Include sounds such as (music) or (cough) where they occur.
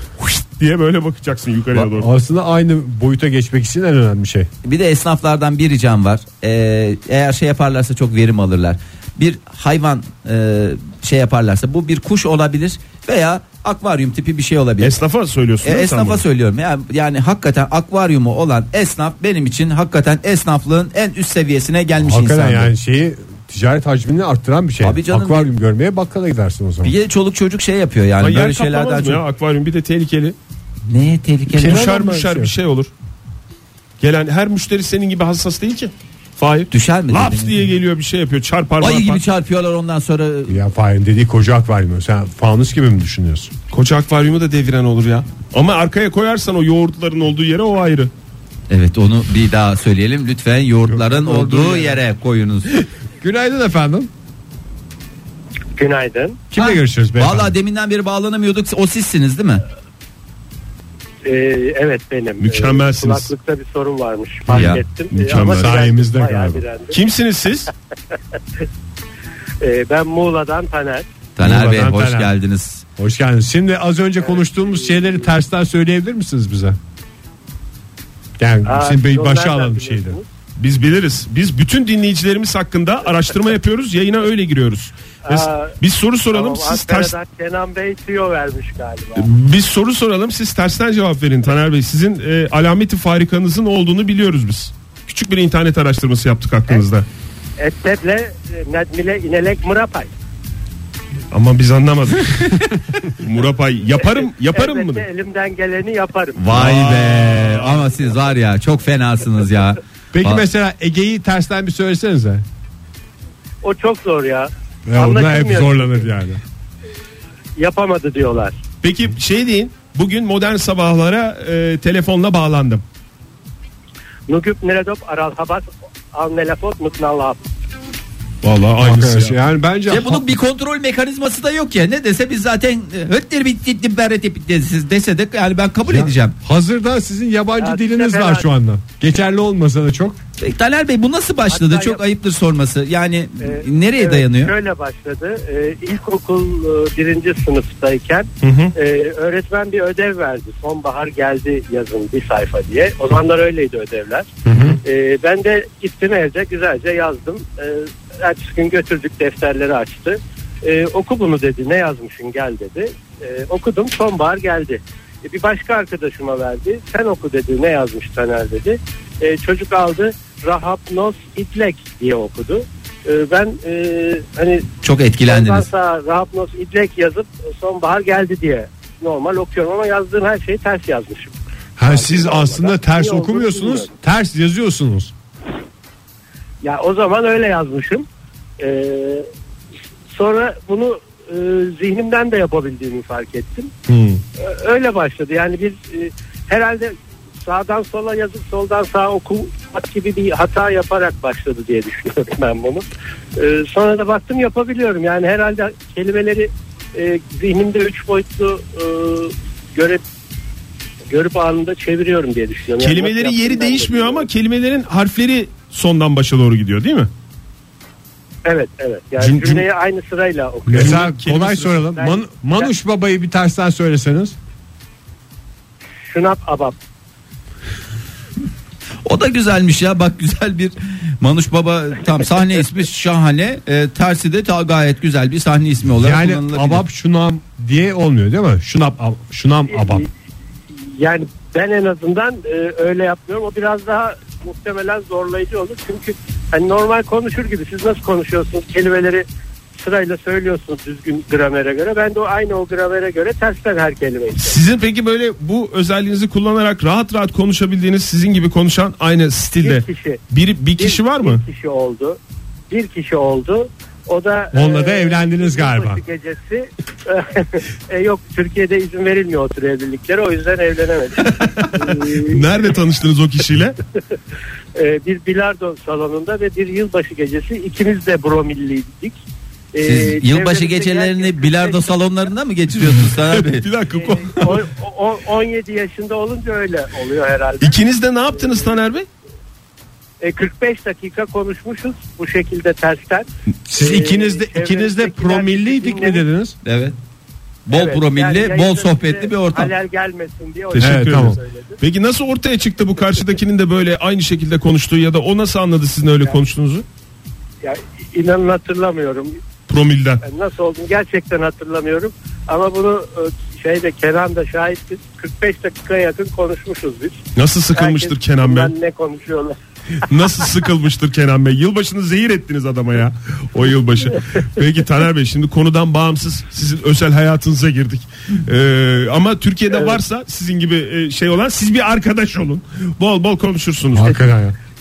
Huşt diye böyle bakacaksın yukarıya doğru. Aslında aynı boyuta geçmek için en önemli şey. Bir de esnaflardan bir ricam var. Ee, eğer şey yaparlarsa çok verim alırlar. Bir hayvan e, şey yaparlarsa bu bir kuş olabilir veya akvaryum tipi bir şey olabilir. Esnafa söylüyorsun E, değil mi sen esnafa bunu? söylüyorum yani, yani hakikaten akvaryumu olan esnaf benim için hakikaten esnaflığın en üst seviyesine gelmiş Hakikaten insandır. yani şeyi ticaret hacmini arttıran bir şey. Tabii canım. Akvaryum görmeye bakkala gidersin o zaman. Bir de çoluk çocuk şey yapıyor yani Ay, böyle yer şeylerden kaplamaz mı çok. ya akvaryum bir de tehlikeli. Ne tehlikeli. Kenar- Düşer olmaz müşer ya. bir şey olur. Gelen her müşteri senin gibi hassas değil ki. Fahir. Düşer mi? Laps dedin? diye geliyor bir şey yapıyor. Çarpar Ayı marpar. gibi çarpıyorlar ondan sonra Ya Fahir'in dediği koca akvaryum. Sen fanus gibi mi düşünüyorsun? Koca akvaryumu da deviren olur ya. Ama arkaya koyarsan o yoğurtların olduğu yere o ayrı. Evet onu bir daha söyleyelim lütfen yoğurtların olduğu yere koyunuz. Günaydın efendim. Günaydın. Kimle Ha, görüşüyoruz beyefendi? Valla deminden beri bağlanamıyorduk o sizsiniz değil mi? Ee, evet benim. Mükemmelsiniz. Ee, kulaklıkta bir sorun varmış. Fark Ya, ettim. Ee, mükemmel. ama direndim, Sayemizde bayağı galiba. direndim. Kimsiniz (laughs) siz? Ee, ben Muğla'dan Taner. Taner Merhaba, Bey ben hoş Taner. geldiniz. Hoş geldiniz. Şimdi az önce konuştuğumuz şeyleri tersten söyleyebilir misiniz bize? Yani Aa, şimdi bir siz onu başa nereden alan bir şeydi. biliyorsunuz? Biz biliriz. Biz bütün dinleyicilerimiz hakkında araştırma yapıyoruz. Yayına öyle giriyoruz. Biz, Aa, biz soru soralım. Tamam, Siz ters Ankara'dan Kenan Bey tüyo vermiş galiba. biz soru soralım. Siz tersten cevap verin Taner Bey. Sizin e, alameti farikanızın olduğunu biliyoruz biz. Küçük bir internet araştırması yaptık hakkınızda. Etteble Nedmile e, İnelek Mırapay. Ama biz anlamadık. (laughs) Murapay yaparım yaparım mı? Elbette elimden geleni yaparım. Vay be ama siz var ya çok fenasınız ya. Peki Va- mesela Ege'yi tersten bir söylesenize. O çok zor ya. Ya onlar hep Anlaşılmıyor. zorlanır yani. Yapamadı diyorlar. Peki şey deyin. Bugün modern sabahlara e, telefonla bağlandım. Nugüp Neredop Aral Habat Alnelafot Mutnallahap. Vallahi Arkadaş, yani bence Ya E, bunun bir kontrol mekanizması da yok ya. Ne dese biz zaten e, ötleri bitti bitti siz dese de yani ben kabul edeceğim. hazırda sizin yabancı Ya, diliniz işte var ben- şu anda. Geçerli olmasa da çok. Peki, E, Taner Bey bu nasıl başladı? Hatta çok yap- ayıptır sorması. Yani Ee, nereye evet, dayanıyor? Şöyle başladı. Ee, ilkokul e, birinci sınıftayken e, öğretmen bir ödev verdi. Sonbahar geldi yazın bir sayfa diye. O zamanlar öyleydi ödevler. Ee, ben de gittim evde güzelce yazdım. Ee, ertesi gün götürdük defterleri açtı. Ee, oku bunu dedi ne yazmışsın gel dedi. Ee, okudum sonbahar geldi. E, Bir başka arkadaşıma verdi. Sen oku dedi. Ne yazmış Taner dedi. E, çocuk aldı. Rahapnos İdlek diye okudu. E, ben e, hani Çok ondan etkilendiniz. sonra Rahapnos İdlek yazıp sonbahar geldi diye normal okuyorum ama yazdığım her şeyi ters yazmışım. Ha, siz aslında ters İyi olduğunu okumuyorsunuz, bilmiyorum. ters yazıyorsunuz. Ya o zaman öyle yazmışım. Ee, sonra bunu e, zihnimden de yapabildiğimi fark ettim. Hmm. Ö- Öyle başladı. Yani biz e, herhalde sağdan sola yazıp soldan sağa okumak gibi bir hata yaparak başladı diye düşünüyorum ben bunu. Ee, sonra da baktım yapabiliyorum. Yani herhalde kelimeleri e, zihnimde üç boyutlu e, görüp görüp anında çeviriyorum diye düşünüyorum. Yani Kelimelerin nasıl yeri yaptığımdan da değişmiyor ama bilmiyorum. kelimelerin harfleri sondan başa doğru gidiyor değil mi? Evet evet. Yani Cüm- cüm- cümleyi aynı sırayla okuyorum. Mesela kelime kolay sırası. soralım. Ben- Man- Manuş babayı bir tersten söyleseniz. Şunap abap. O da güzelmiş ya bak güzel bir Manuş Baba tam sahne ismi şahane Ee, tersi de ta gayet güzel bir sahne ismi olarak Yani kullanılabilir. abap şunam diye olmuyor değil mi? Şunap ab- şunam abap. Yani ben en azından e, öyle yapmıyorum. O biraz daha muhtemelen zorlayıcı olur. Çünkü hani normal konuşur gibi siz nasıl konuşuyorsunuz? Kelimeleri sırayla söylüyorsunuz düzgün gramere göre. Ben de o aynı o gramere göre tersten her kelimeyi söylüyorum. Sizin peki böyle bu özelliğinizi kullanarak rahat rahat konuşabildiğiniz sizin gibi konuşan aynı stilde Bir kişi. bir, bir kişi var mı? Bir kişi oldu. Bir kişi oldu. O da Onunla da evlendiniz galiba. yılbaşı Gecesi. (laughs) E, yok Türkiye'de izin verilmiyor o tür evliliklere. O yüzden evlenemedik. Ee, Nerede tanıştınız o kişiyle? Ee, bir bilardo salonunda ve bir yılbaşı gecesi ikimiz de bromilliydik. Ee, Siz yılbaşı çevremizde gecelerini herkes- bilardo salonlarında (laughs) mı geçiriyorsunuz Taner Bey? bir dakika. Ee, o- o- 17 yaşında olunca öyle oluyor herhalde. İkiniz de ne yaptınız Taner Bey? Ee, 45 dakika konuşmuşuz bu şekilde tersten. Siz Ee, ikiniz de ikiniz de çevremizdekiler promilliydik mi dinlemiş. dediniz? Evet. Bol Evet, promilli, yani bol yayında sohbetli bize bir ortam. Halel gelmesin diye o Teşekkür şekilde Evet, tamam. söyledi. Peki nasıl ortaya çıktı bu karşıdakinin de böyle aynı şekilde konuştuğu ya da o nasıl anladı sizin öyle konuştuğunuzu? Ya, inanın hatırlamıyorum. Promilden. Yani nasıl olduğunu gerçekten hatırlamıyorum. Ama bunu e, şeyde Kenan da şahit biz. 45 dakikaya yakın konuşmuşuz biz. Nasıl sıkılmıştır Herkes Kenan Bey? bundan Ne konuşuyorlar? (laughs) Nasıl sıkılmıştır Kenan Bey? Yılbaşını zehir ettiniz adama ya. O yılbaşı. Peki Taner Bey şimdi konudan bağımsız sizin özel hayatınıza girdik. Ee, ama Türkiye'de varsa sizin gibi e, şey olan siz bir arkadaş olun. Bol bol konuşursunuz. Hakikaten ya.